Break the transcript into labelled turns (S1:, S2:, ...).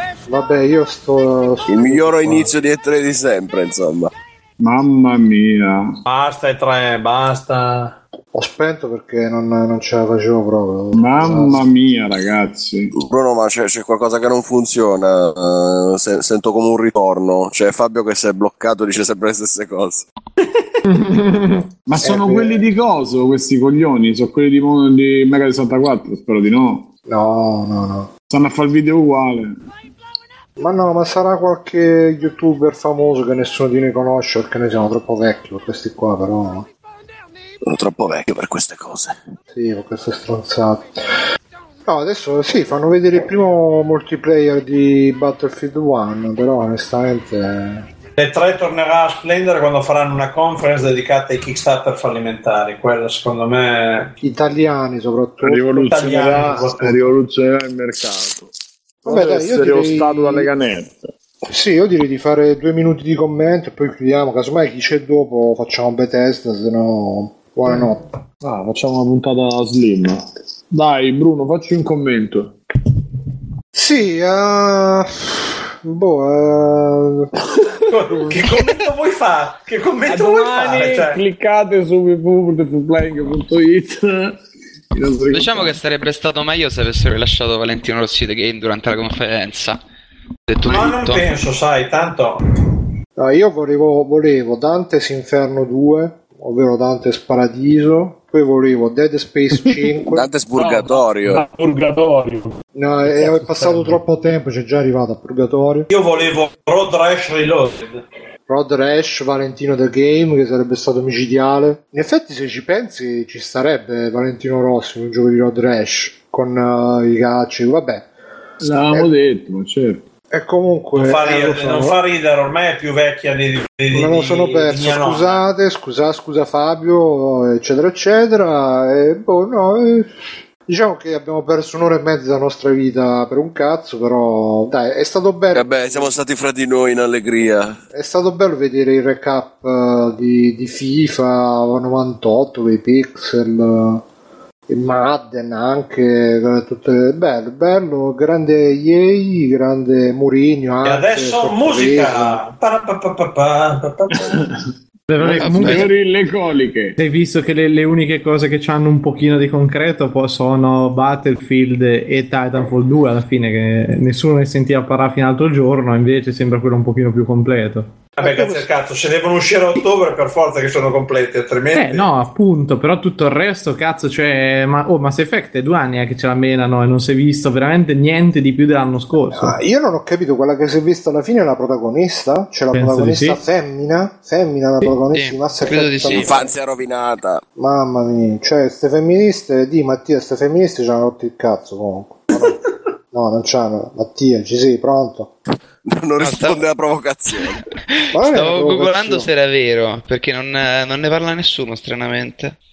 S1: Vabbè, io sto...
S2: Il miglior inizio di E3 di sempre, insomma.
S3: Mamma mia.
S4: Basta e tre, basta.
S1: Ho spento perché non, non ce la facevo proprio.
S2: Mamma mia, ragazzi. Bruno, ma c'è, c'è qualcosa che non funziona. eh, se- sento come un ritorno. C'è Fabio che si è bloccato, dice sempre le stesse cose.
S5: Eh,
S3: Ma sono quelli di coso questi coglioni? Sono quelli di, Mo- di Mega 64? Spero di no.
S1: No, no, no.
S3: Stanno a fare il video uguale.
S1: Ma no, ma sarà qualche youtuber famoso che nessuno di noi conosce perché noi siamo troppo vecchi per questi qua, però.
S2: Sono troppo vecchio per queste cose.
S1: Sì, con queste stronzate. No, adesso sì, fanno vedere il primo multiplayer di Battlefield 1, però onestamente...
S4: Le tre tornerà a splendere quando faranno una conference dedicata ai Kickstarter fallimentari. Quella, secondo me,
S1: eh, Italiani soprattutto.
S4: Italiani,
S3: Rivoluzionerà,
S4: soprattutto.
S3: rivoluzionerà il mercato.
S1: Vabbè,
S3: Vabbè,
S1: dai, io
S3: essere
S1: direi-
S3: ostato dalle canette.
S1: Sì, io direi di fare due minuti di commento e poi chiudiamo, casomai chi c'è dopo facciamo Bethesda, se no... Buonanotte.
S3: Ah, facciamo una puntata slim. Dai, Bruno, facci un commento.
S1: Sì, eh, boh... eh,
S4: che commento vuoi fare? Che commento vuoi fare?
S3: Domani
S4: Cioè,
S3: cliccate su www.playing.it.
S6: Diciamo che sarebbe stato meglio se avessero rilasciato Valentino Rossi The Game durante la conferenza. Detto
S4: ma non
S6: tutto.
S4: penso, sai, tanto
S1: No, ah, io volevo, volevo Dante's Inferno 2, ovvero Dante's Paradiso, poi volevo Dead Space 5.
S2: Dante's Purgatorio.
S1: No,
S7: Purgatorio.
S1: no, è, è passato troppo tempo, c'è già arrivato a Purgatorio.
S4: io volevo Road Rash Reloaded.
S1: Rod Rash, Valentino The Game, che sarebbe stato micidiale. In effetti, se ci pensi, ci starebbe Valentino Rossi in un gioco di Rod Rash con eh, i cacci, vabbè. Eh,
S3: L'avevamo detto, ma certo.
S1: E comunque...
S4: Non fa,
S1: eh, lo
S4: ridere,
S1: so.
S4: non fa ridere, ormai è più vecchia di, di, di
S1: Me lo sono
S4: di-
S1: perso,
S4: di mia nonna.
S1: scusate, scusa, scusa Fabio, eccetera, eccetera. E boh, no, eh, diciamo che abbiamo perso un'ora e mezza della nostra vita per un cazzo, però dai, è stato bello.
S2: Vabbè, siamo stati fra di noi in allegria.
S1: È stato bello vedere il recap eh, di, di FIFA 98, quei pixel, eh, e Madden anche, eh, tutte, bello, bello, grande EA, grande Mourinho.
S4: E
S1: anche,
S4: adesso
S1: sorpreso.
S4: musica. Ah. Pa, pa, pa, pa, pa, pa, pa.
S3: Eh,
S8: Però
S1: Eh,
S8: le- comunque
S3: le coliche.
S8: hai visto che le, le uniche cose che hanno un pochino di concreto poi sono Battlefield e Titanfall 2 alla fine che nessuno ne sentiva parlare fino all'altro giorno invece sembra quello un pochino più completo
S4: Vabbè, cazzo, e cazzo, se devono uscire a ottobre per forza che sono completi, altrimenti
S8: Eh no, appunto, però tutto il resto, cazzo, cioè, ma, oh, Mass Effect è due anni eh, che ce la menano e non si è visto veramente niente di più dell'anno scorso.
S1: Ah, io non ho capito, quella che si è vista alla fine è la protagonista? C'è
S8: Penso
S1: la
S8: di
S1: protagonista
S8: sì.
S1: femmina? Femmina la protagonista di Mass Effect?
S2: Infanzia rovinata.
S1: Mamma mia, cioè ste femministe, di Mattia, ste femministe ci hanno rotto il cazzo comunque. No, non c'hanno. Mattia, ci sei, pronto?
S2: Non risponde alla provocazione.
S1: Ma non è una
S6: Stavo
S1: provocazione.
S6: googlando se era vero, perché non, eh, non ne parla nessuno stranamente.